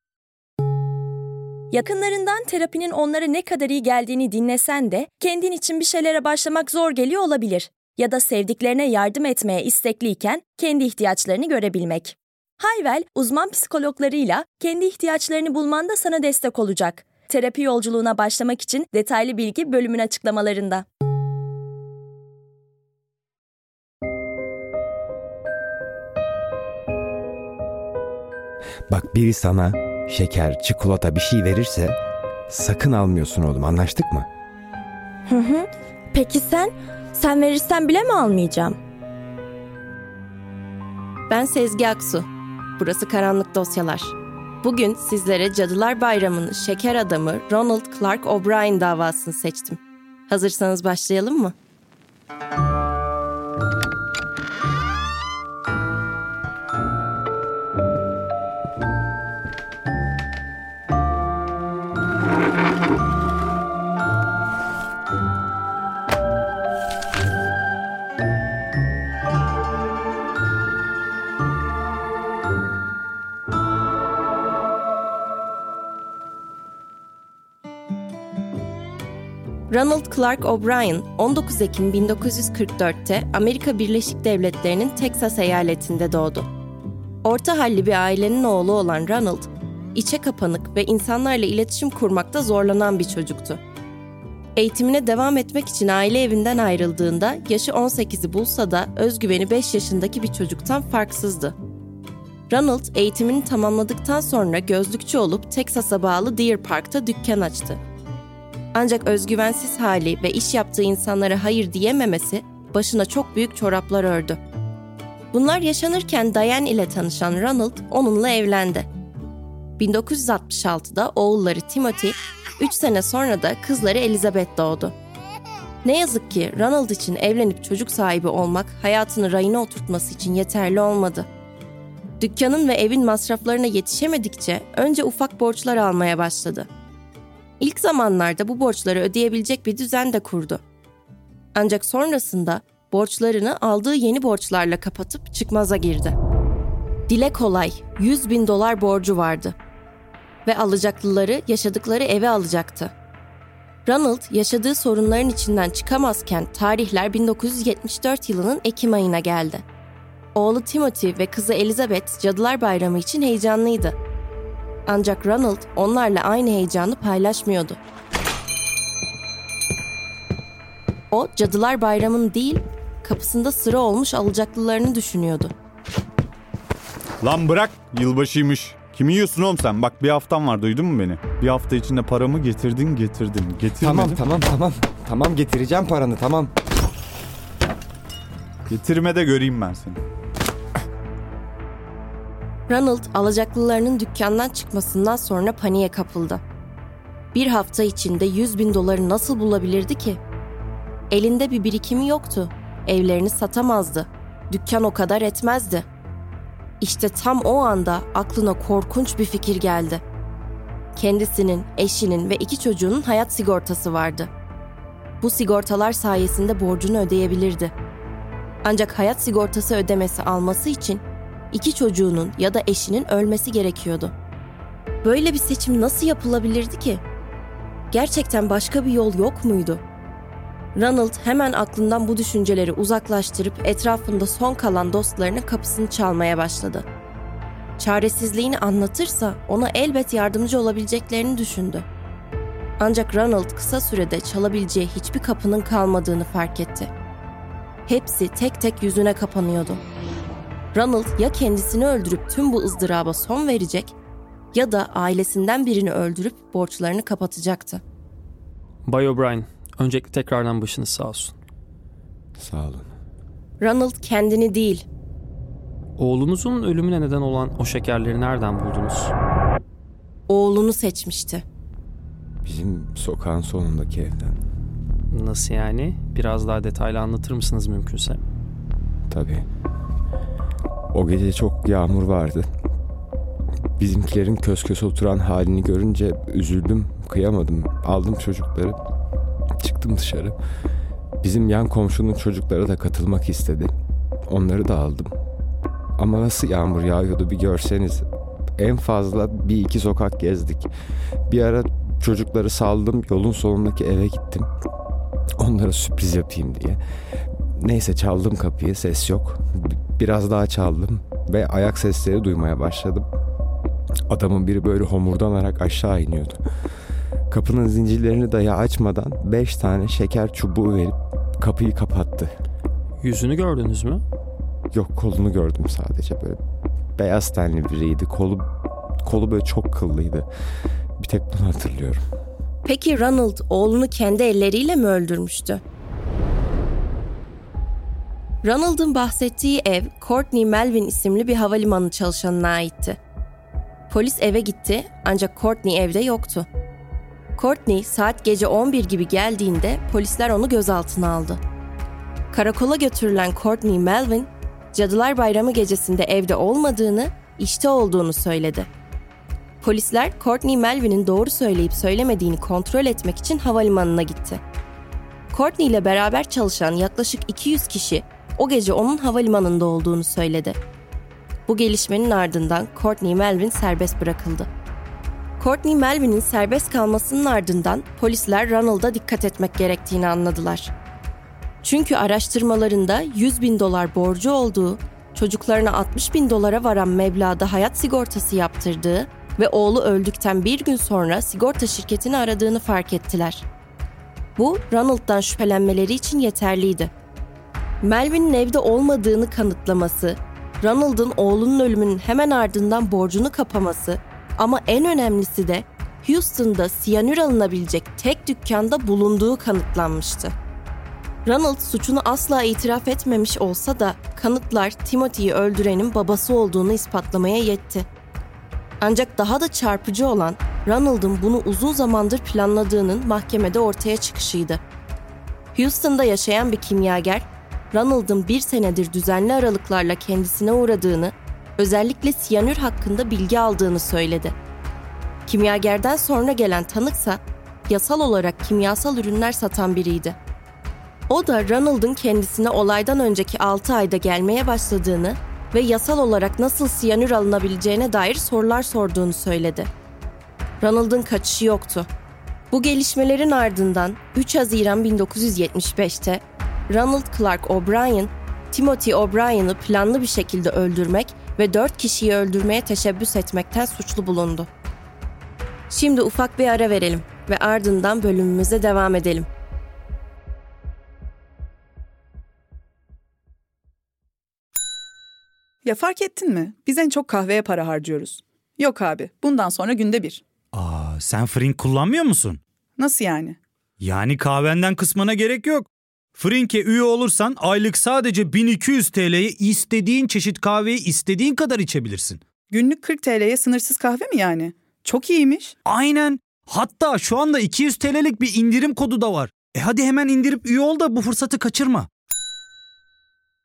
Yakınlarından terapinin onlara ne kadar iyi geldiğini dinlesen de kendin için bir şeylere başlamak zor geliyor olabilir. Ya da sevdiklerine yardım etmeye istekliyken kendi ihtiyaçlarını görebilmek. Hayvel, uzman psikologlarıyla kendi ihtiyaçlarını bulmanda sana destek olacak. Terapi yolculuğuna başlamak için detaylı bilgi bölümün açıklamalarında. Bak biri sana şeker, çikolata bir şey verirse sakın almıyorsun oğlum anlaştık mı? Hı hı. Peki sen? Sen verirsen bile mi almayacağım? Ben Sezgi Aksu. Burası Karanlık Dosyalar. Bugün sizlere Cadılar Bayramı'nın şeker adamı Ronald Clark O'Brien davasını seçtim. Hazırsanız başlayalım mı? Ronald Clark O'Brien 19 Ekim 1944'te Amerika Birleşik Devletleri'nin Teksas eyaletinde doğdu. Orta halli bir ailenin oğlu olan Ronald, içe kapanık ve insanlarla iletişim kurmakta zorlanan bir çocuktu. Eğitimine devam etmek için aile evinden ayrıldığında yaşı 18'i bulsa da özgüveni 5 yaşındaki bir çocuktan farksızdı. Ronald eğitimini tamamladıktan sonra gözlükçü olup Teksas'a bağlı Deer Park'ta dükkan açtı. Ancak özgüvensiz hali ve iş yaptığı insanlara hayır diyememesi başına çok büyük çoraplar ördü. Bunlar yaşanırken Diane ile tanışan Ronald onunla evlendi. 1966'da oğulları Timothy, 3 sene sonra da kızları Elizabeth doğdu. Ne yazık ki Ronald için evlenip çocuk sahibi olmak hayatını rayına oturtması için yeterli olmadı. Dükkanın ve evin masraflarına yetişemedikçe önce ufak borçlar almaya başladı. İlk zamanlarda bu borçları ödeyebilecek bir düzen de kurdu. Ancak sonrasında borçlarını aldığı yeni borçlarla kapatıp çıkmaza girdi. Dile kolay 100 bin dolar borcu vardı ve alacaklıları yaşadıkları eve alacaktı. Ronald yaşadığı sorunların içinden çıkamazken tarihler 1974 yılının Ekim ayına geldi. Oğlu Timothy ve kızı Elizabeth Cadılar Bayramı için heyecanlıydı. Ancak Ronald onlarla aynı heyecanı paylaşmıyordu. O Cadılar Bayramı'nın değil, kapısında sıra olmuş alacaklılarını düşünüyordu. Lan bırak yılbaşıymış. Kimi yiyorsun oğlum sen? Bak bir haftam var duydun mu beni? Bir hafta içinde paramı getirdin getirdin. Getirmedin. Tamam tamam tamam. Tamam getireceğim paranı tamam. Getirme de göreyim ben seni. Ronald alacaklılarının dükkandan çıkmasından sonra paniğe kapıldı. Bir hafta içinde 100 bin doları nasıl bulabilirdi ki? Elinde bir birikimi yoktu. Evlerini satamazdı. Dükkan o kadar etmezdi. İşte tam o anda aklına korkunç bir fikir geldi. Kendisinin, eşinin ve iki çocuğunun hayat sigortası vardı. Bu sigortalar sayesinde borcunu ödeyebilirdi. Ancak hayat sigortası ödemesi alması için iki çocuğunun ya da eşinin ölmesi gerekiyordu. Böyle bir seçim nasıl yapılabilirdi ki? Gerçekten başka bir yol yok muydu? Ronald hemen aklından bu düşünceleri uzaklaştırıp etrafında son kalan dostlarının kapısını çalmaya başladı. Çaresizliğini anlatırsa ona elbet yardımcı olabileceklerini düşündü. Ancak Ronald kısa sürede çalabileceği hiçbir kapının kalmadığını fark etti. Hepsi tek tek yüzüne kapanıyordu. Ronald ya kendisini öldürüp tüm bu ızdıraba son verecek ya da ailesinden birini öldürüp borçlarını kapatacaktı. Bay O'Brien, öncelikle tekrardan başınız sağ olsun. Sağ olun. Ronald kendini değil, Oğlunuzun ölümüne neden olan o şekerleri nereden buldunuz? oğlunu seçmişti. Bizim sokağın sonundaki evden. Nasıl yani? Biraz daha detaylı anlatır mısınız mümkünse? Tabii. O gece çok yağmur vardı. Bizimkilerin kös kös oturan halini görünce üzüldüm, kıyamadım. Aldım çocukları, çıktım dışarı. Bizim yan komşunun çocukları da katılmak istedi. Onları da aldım. Ama nasıl yağmur yağıyordu bir görseniz. En fazla bir iki sokak gezdik. Bir ara çocukları saldım, yolun sonundaki eve gittim. Onlara sürpriz yapayım diye. Neyse çaldım kapıyı, ses yok. Biraz daha çaldım ve ayak sesleri duymaya başladım. Adamın biri böyle homurdanarak aşağı iniyordu. Kapının zincirlerini dahi açmadan beş tane şeker çubuğu verip kapıyı kapattı. Yüzünü gördünüz mü? Yok kolunu gördüm sadece böyle beyaz tenli biriydi. Kolu kolu böyle çok kıllıydı. Bir tek bunu hatırlıyorum. Peki Ronald oğlunu kendi elleriyle mi öldürmüştü? Ronald'ın bahsettiği ev Courtney Melvin isimli bir havalimanı çalışanına aitti. Polis eve gitti ancak Courtney evde yoktu. Courtney saat gece 11 gibi geldiğinde polisler onu gözaltına aldı. Karakola götürülen Courtney Melvin, Cadılar Bayramı gecesinde evde olmadığını, işte olduğunu söyledi. Polisler Courtney Melvin'in doğru söyleyip söylemediğini kontrol etmek için havalimanına gitti. Courtney ile beraber çalışan yaklaşık 200 kişi o gece onun havalimanında olduğunu söyledi. Bu gelişmenin ardından Courtney Melvin serbest bırakıldı. Courtney Melvin'in serbest kalmasının ardından polisler Ronald'a dikkat etmek gerektiğini anladılar. Çünkü araştırmalarında 100 bin dolar borcu olduğu, çocuklarına 60 bin dolara varan meblağda hayat sigortası yaptırdığı ve oğlu öldükten bir gün sonra sigorta şirketini aradığını fark ettiler. Bu Ronald'dan şüphelenmeleri için yeterliydi. Melvin'in evde olmadığını kanıtlaması, Ronald'ın oğlunun ölümünün hemen ardından borcunu kapaması ama en önemlisi de Houston'da siyanür alınabilecek tek dükkanda bulunduğu kanıtlanmıştı. Ronald suçunu asla itiraf etmemiş olsa da kanıtlar Timothy'yi öldürenin babası olduğunu ispatlamaya yetti. Ancak daha da çarpıcı olan Ronald'ın bunu uzun zamandır planladığının mahkemede ortaya çıkışıydı. Houston'da yaşayan bir kimyager, Ronald'ın bir senedir düzenli aralıklarla kendisine uğradığını, özellikle siyanür hakkında bilgi aldığını söyledi. Kimyagerden sonra gelen tanıksa yasal olarak kimyasal ürünler satan biriydi. O da Ronald'ın kendisine olaydan önceki 6 ayda gelmeye başladığını ve yasal olarak nasıl siyanür alınabileceğine dair sorular sorduğunu söyledi. Ronald'ın kaçışı yoktu. Bu gelişmelerin ardından 3 Haziran 1975'te Ronald Clark O'Brien, Timothy O'Brien'ı planlı bir şekilde öldürmek ve 4 kişiyi öldürmeye teşebbüs etmekten suçlu bulundu. Şimdi ufak bir ara verelim ve ardından bölümümüze devam edelim. Ya fark ettin mi? Biz en çok kahveye para harcıyoruz. Yok abi, bundan sonra günde bir. Aa, sen Frink kullanmıyor musun? Nasıl yani? Yani kahvenden kısmına gerek yok. Frink'e üye olursan aylık sadece 1200 TL'ye istediğin çeşit kahveyi istediğin kadar içebilirsin. Günlük 40 TL'ye sınırsız kahve mi yani? Çok iyiymiş. Aynen. Hatta şu anda 200 TL'lik bir indirim kodu da var. E hadi hemen indirip üye ol da bu fırsatı kaçırma.